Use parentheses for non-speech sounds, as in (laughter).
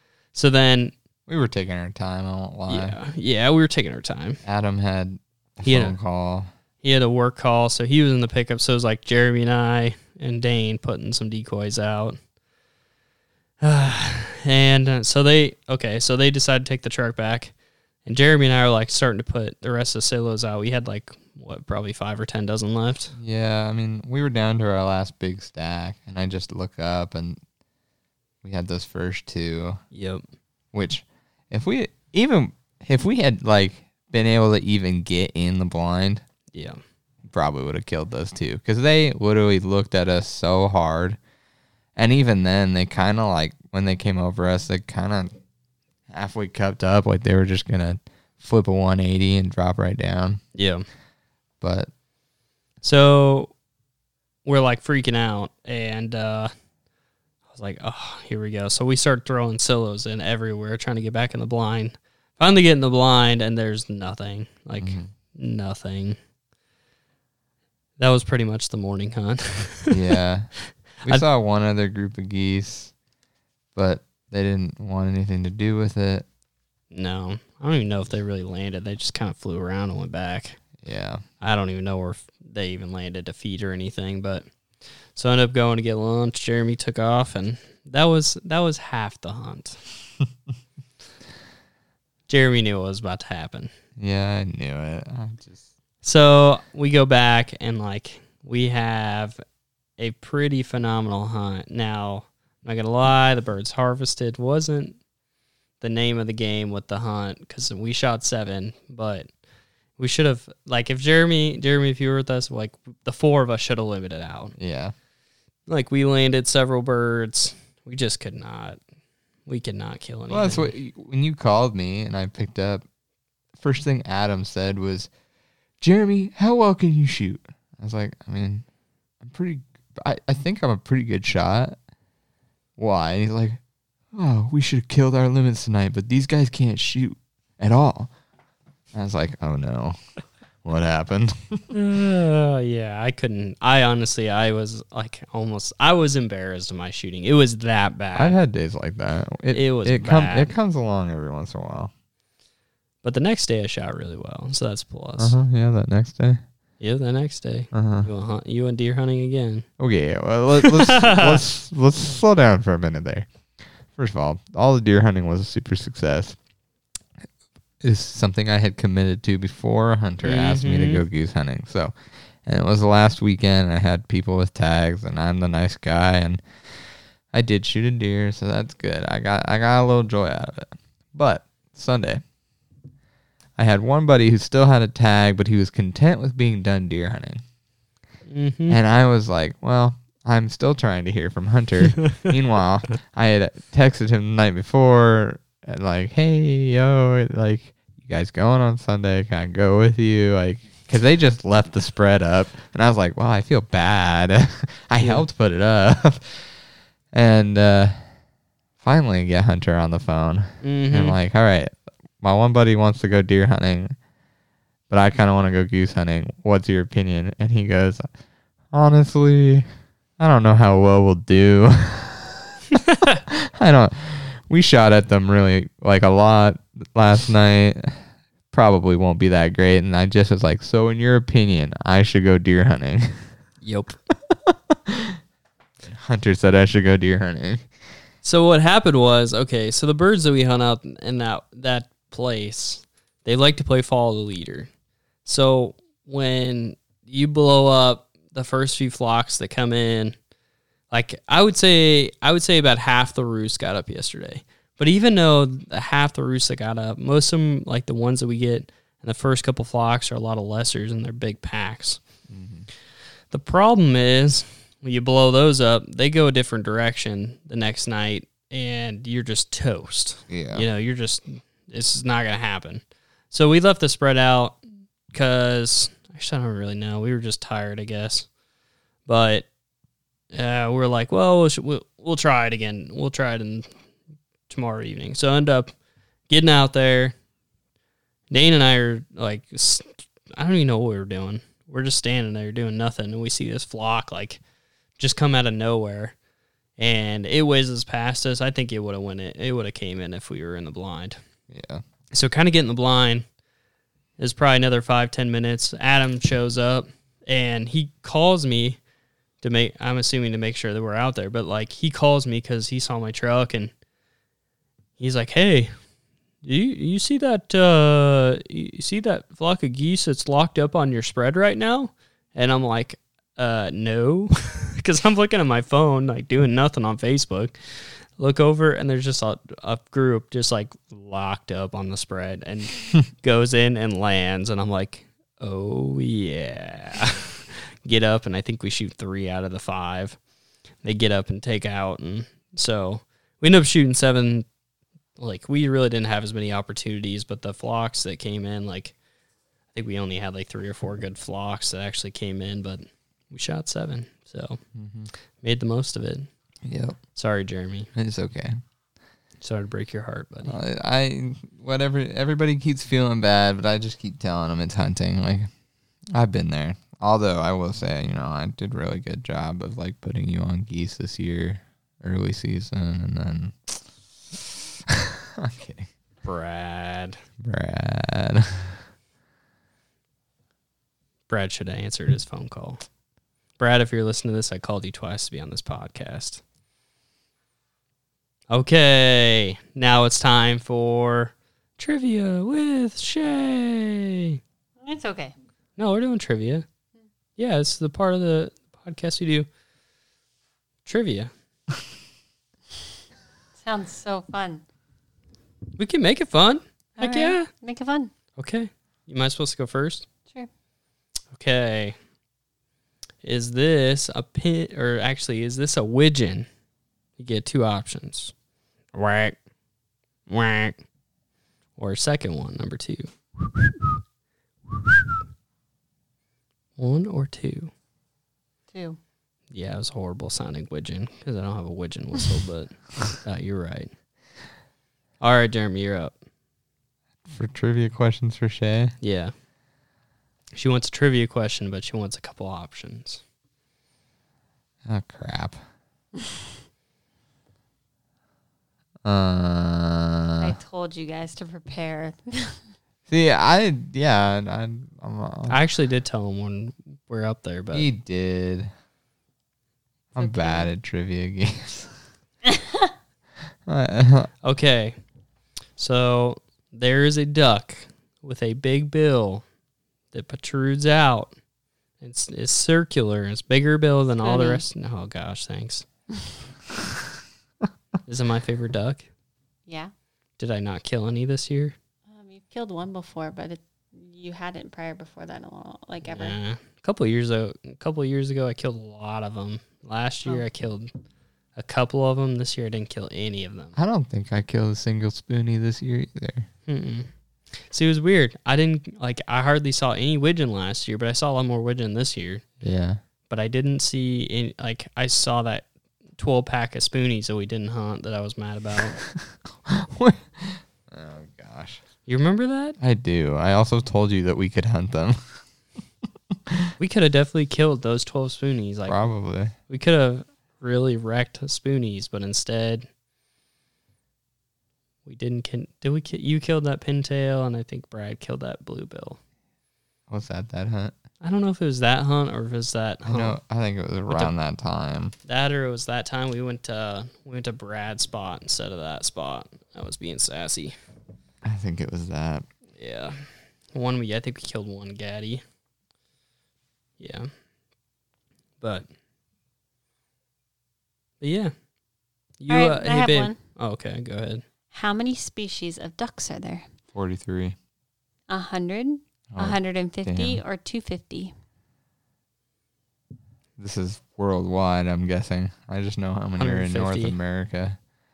So then, We were taking our time. I won't lie. yeah, yeah, we were taking our time. Adam had a He had phone a- call. he had a work call, so he was in the pickup. So it was like Jeremy and I and Dane putting some decoys out. (sighs) and uh, so they, okay, so they decided to take the truck back. And Jeremy and I were like starting to put the rest of the silos out. We had like, what, probably five or 10 dozen left. Yeah, I mean, we were down to our last big stack, and I just look up, and we had those first two. Yep. Which, if we even if we had like been able to even get in the blind, Yeah. probably would have killed those two because they literally looked at us so hard. And even then, they kind of like when they came over us, they kind of halfway cupped up, like they were just gonna flip a 180 and drop right down. Yeah. But So we're like freaking out. And uh, I was like, oh, here we go. So we start throwing silos in everywhere, trying to get back in the blind. Finally get in the blind, and there's nothing. Like, Mhm. nothing. That was pretty much the morning hunt. (laughs) yeah, we I- saw one other group of geese, but they didn't want anything to do with it. no, I don't even know if they really landed. They just kind of flew around and went back. Yeah, I don't even know where f- they even landed to feed or anything. But so I ended up going to get lunch. Jeremy took off, and that was that was half the hunt. Jeremy knew what was about to happen. yeah, I knew it. I just So we go back and like we have a pretty phenomenal hunt. Now, I'm not gonna lie, the birds harvested wasn't the name of the game with the hunt because we shot seven, but we should have like if Jeremy, Jeremy, if you were with us, like the four of us should have limited out. yeah, Like we landed several birds, we just could not, we could not kill anything. Well, that's what when you called me and I picked up. First thing Adam said was, "Jeremy, how well can you shoot?" I was like, "I mean, I'm pretty. I, I think I'm a pretty good shot." Why? And he's like, "Oh, we should have killed our limits tonight, but these guys can't shoot at all." I was like, "Oh no, what happened?" Uh, yeah, I couldn't. I honestly, I was like almost, I was embarrassed of my shooting. It was that I've bad. had days like that. It, It was it comes bad. it comes along every once in a while. But the next day I shot really well, so that's a plus. Uh huh. Yeah, that next day. Yeah, the next day Uh huh. you went, hunt, you went deer hunting again. Okay, well, let, let's let's let's slow down for a minute there. First of all, all the deer hunting was a super success. It's something I had committed to before Hunter asked me to Mhm. go goose hunting. So, and it was the last weekend. I had people with tags, and I'm the nice guy, and I did shoot a deer, so that's good. I got I got a little joy out of it. But Sunday, I had one buddy who still had a tag, but he was content with being done deer hunting. Mm-hmm. And I was like, well, I'm still trying to hear from Hunter. Meanwhile, I had texted him the night before, and like, hey, yo, like, you guys going on Sunday? Can I go with you? Like, because they just left the spread up. And I was like, wow, I feel bad. (laughs) I helped put it up. (laughs) And uh, finally get Hunter on the phone. And I'm Mm-hmm. like, all right, my one buddy wants to go deer hunting, but I kind of want to go goose hunting. What's your opinion? And he goes, honestly, I don't know how well we'll do. (laughs) I don't. We shot at them really like a lot last night. Probably won't be that great. And I just was like, so in your opinion, I should go deer hunting. (laughs) Yep. Hunter said I should go deer hunting. So what happened was, okay, so the birds that we hunt out in that that place, they like to play follow the leader. So when you blow up the first few flocks that come in, like I would say I would say about half the roost got up yesterday. But even though the half the roost that got up, most of them like the ones that we get in the first couple flocks are a lot of lessers and they're big packs. The problem is when you blow those up, they go a different direction the next night, and you're just toast. Yeah. You know, you're just this is not gonna happen. So we left the spread out because actually I don't really know. We were just tired, I guess. But uh, we were like, well, we'll, sh- we'll we'll try it again. We'll try it in tomorrow evening. So I end up getting out there. Dane and I are like, s- I don't even know what we were doing. We're just standing there doing nothing, and we see this flock like just come out of nowhere, and it whizzes past us. I think it would have went it. It would have came in if we were in the blind. Yeah. So kind of getting the blind is probably another five ten minutes. Adam shows up and he calls me to make. I'm assuming to make sure that we're out there, but like he calls me because he saw my truck and he's like, "Hey, do you you see that uh, you see that flock of geese that's locked up on your spread right now?" And I'm like, "Uh, no," (laughs) because I'm looking at my phone, like doing nothing on Facebook look over and there's just a, a group just like locked up on the spread and goes in and lands and i'm like oh yeah (laughs) get up and i think we shoot three out of the five they get up and take out and so we end up shooting seven like we really didn't have as many opportunities but the flocks that came in like i think we only had like three or four good flocks that actually came in but we shot seven so made the most of it Yep. sorry jeremy It's okay. Sorry to break your heart, buddy. I, I whatever. Everybody keeps feeling bad, but I just keep telling them it's hunting. Like I've been there. Although I will say, you know, I did a really good job of like putting you on geese this year, early season, and then. (laughs) I'm kidding, Brad. Brad. Brad should have answered his phone call. Brad, if you're listening to this, I called you twice to be on this podcast. Okay, now it's time for trivia with Shay. It's okay. No, we're doing trivia. Yeah, it's the part of the podcast we do trivia. Sounds so fun. We can make it fun. All Heck right. yeah. Make it fun. Okay. You might supposed to go first. Sure. Okay. Is this a pin or actually is this a widgeon? You get two options. Whack. Whack. Or second one, number two. one or two. Two. Yeah, it was a horrible sounding widgeon because I don't have a widgeon (laughs) whistle, but uh, you're right. All right, Jeremy, you're up. For trivia questions for Shay. Yeah. She wants a trivia question, but she wants a couple options. Oh crap. (laughs) uh, I told you guys to prepare. see, I yeah, I, I'm. uh, I'm I actually did tell him when we're up there, but he did. I'm okay. bad at trivia games. (laughs) I- okay. So there is a duck with a big bill that protrudes out. It's, it's circular. It's bigger bill than all the Spoonie. rest. Oh gosh, thanks. is it my favorite duck? yeah. Did I not kill any this year? Um, you've killed one before, but it, you hadn't prior before that, a lot, like ever. Nah. A couple of years ago, a couple of years ago, I killed a lot of them. Last year, Oh. I killed a couple of them. This year, I didn't kill any of them. I don't think I killed a single spoonie this year either. Mm-mm. See, it was weird. I didn't like. I hardly saw any widgeon last year, but I saw a lot more widgeon this year. Yeah. But I didn't see any. Like, I saw that twelve pack of spoonies that we didn't hunt that I was mad (laughs) about. Oh gosh. you remember that? I do. I also told you that we could hunt them. We could have definitely killed those twelve spoonies. Like, Probably. we could have really wrecked spoonies, but instead. We didn't. Kin- did we? Ki- you killed that pintail, and I think Brad killed that bluebill. Was that that hunt? I don't know if it was that hunt or if it was that I hunt. know. I think it was around that time. That or it was that time we went to we went to Brad's spot instead of that spot. I was being sassy. I think it was that. Yeah. One we I think we killed one gaddy. Yeah. But but yeah. You All right, I have one. Oh, okay, go ahead. How many species of ducks are there? Forty-three. A 100, a Oh, 150, or 250? This is worldwide. I'm guessing. I just know how many are in North 150. America.